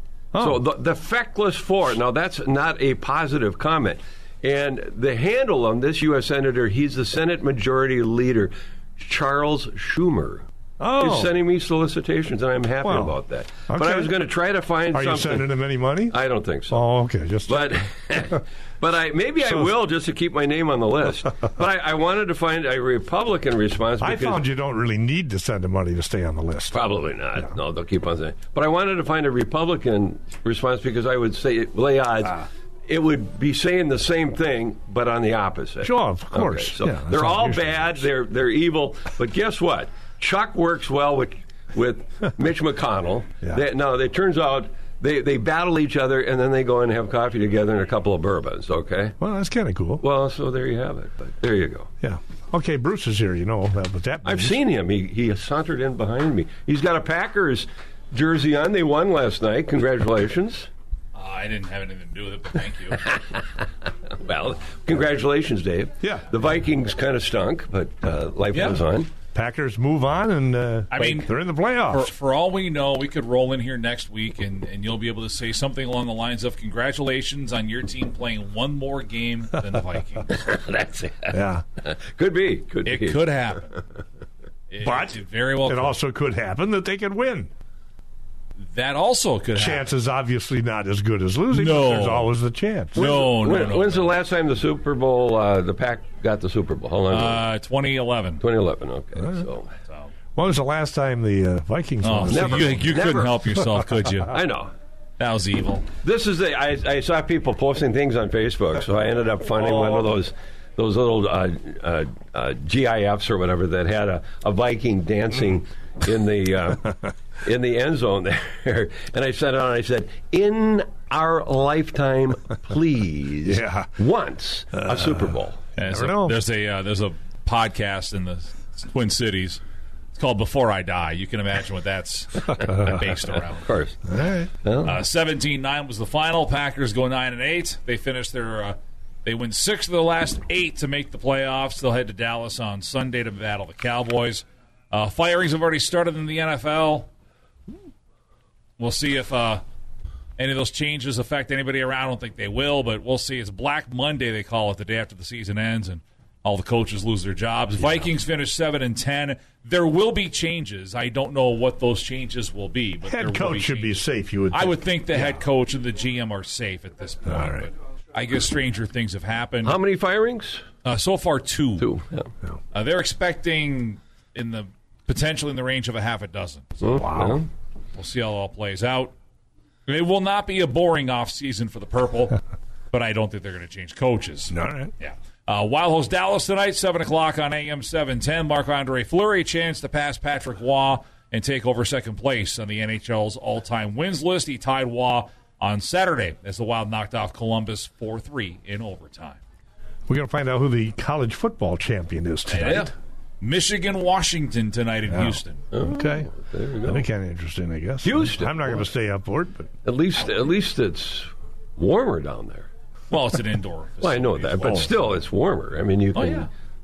Oh. So the, the feckless four. Now that's not a positive comment. And the handle on this U.S. senator, he's the Senate Majority Leader, Charles Schumer. Oh. Is sending me solicitations, and I'm happy Wow. about that. But I Okay. was going to try to find Are you something. sending him any money? I don't think so. oh, okay. Just But but I maybe I will just to keep my name on the list. But I, I wanted to find a Republican response. I because- found you don't really need to send him money to stay on the list. Probably not. No, they'll keep on saying. But I wanted to find a Republican response because I would say lay odds. Ah. It would be saying the same thing, but on the opposite. Sure, of Okay, course. so Yeah, that's they're how it all usually bad. They're they're evil. But guess what? Chuck works well with with Mitch McConnell. Yeah. They, no, it turns out they they battle each other and then they go and have coffee together and a couple of bourbons. Okay. Well, that's kind of cool. Well, so there you have it. But there you go. Yeah. Okay, Bruce is here. You know that, but that I've means. seen him. He he sauntered in behind me. He's got a Packers jersey on. They won last night. Congratulations. Uh, I didn't have anything to do with it, but thank you. Well, congratulations, Dave. Yeah. The Vikings kind of stunk, but uh, life Yeah. goes on. Packers move on, and uh, I mean- they're in the for, playoffs. for all we know, we could roll in here next week, and, and you'll be able to say something along the lines of "Congratulations on your team playing one more game than the Vikings." That's it. yeah. Could be. Could it be. could happen. It, But it very well It could. also could happen that they could win. that also could happen. Chances obviously not as good as losing, No. but there's always the chance. No, no, When, no. when's the last time the Super Bowl, uh, the Pack got the Super Bowl? Hold on. uh, 2011. 2011. Okay. So So, When was the last time the uh, Vikings oh, lost? so Never. you, you Never. couldn't help yourself, could you? I know. That was evil. This is the. I, I saw people posting things on Facebook, so I ended up finding one of those those little uh, uh, uh, GIFs or whatever that had a, a Viking dancing in the uh, in the end zone there, and I sent it on. I said, "In our lifetime, please, Yeah. once a Super Bowl." And Never so know. There's a uh, there's a podcast in the Twin Cities. It's called Before I Die. You can imagine what that's based around. Of course, All right. Uh, 17-9 was the final. Packers go nine and eight. They finish their. Uh, they win six of the last eight to make the playoffs. They'll head to Dallas on Sunday to battle the Cowboys. Uh, firings have already started in the NFL. We'll see if uh, any of those changes affect anybody around. I don't think they will, but we'll see. It's Black Monday they call it the day after the season ends, and all the coaches lose their jobs. Vikings finish seven and ten. There will be changes. I don't know what those changes will be. But there will Head coach should be changes. safe, you would I think. would think the head coach and the GM are safe at this point. All right. but I guess stranger things have happened. how many firings? Uh, so far, two. Two. Yeah. Uh, they're expecting in the potentially in the range of a half a dozen. So Wow. we'll see how it all plays out. It will not be a boring offseason for the Purple, but I don't think they're going to change coaches. All right. Yeah. Uh, Wild Host Dallas tonight, 7 o'clock on AM 710. Marc Andre Fleury, chance to pass Patrick Waugh and take over second place on the NHL's all time wins list. He tied Waugh on Saturday as the Wild knocked off Columbus 4 3 in overtime. We're going to find out who the college football champion is Yeah. tonight. Michigan, Washington tonight in Houston. Okay. Oh, There we go. That'd be kind of interesting, I guess. Houston. I'm not going to stay up for it, but At least, at least it's warmer down there. Well, it's an indoor. Well, I know facility Oh. that, as but well. still, it's warmer. I mean, you Oh, can yeah.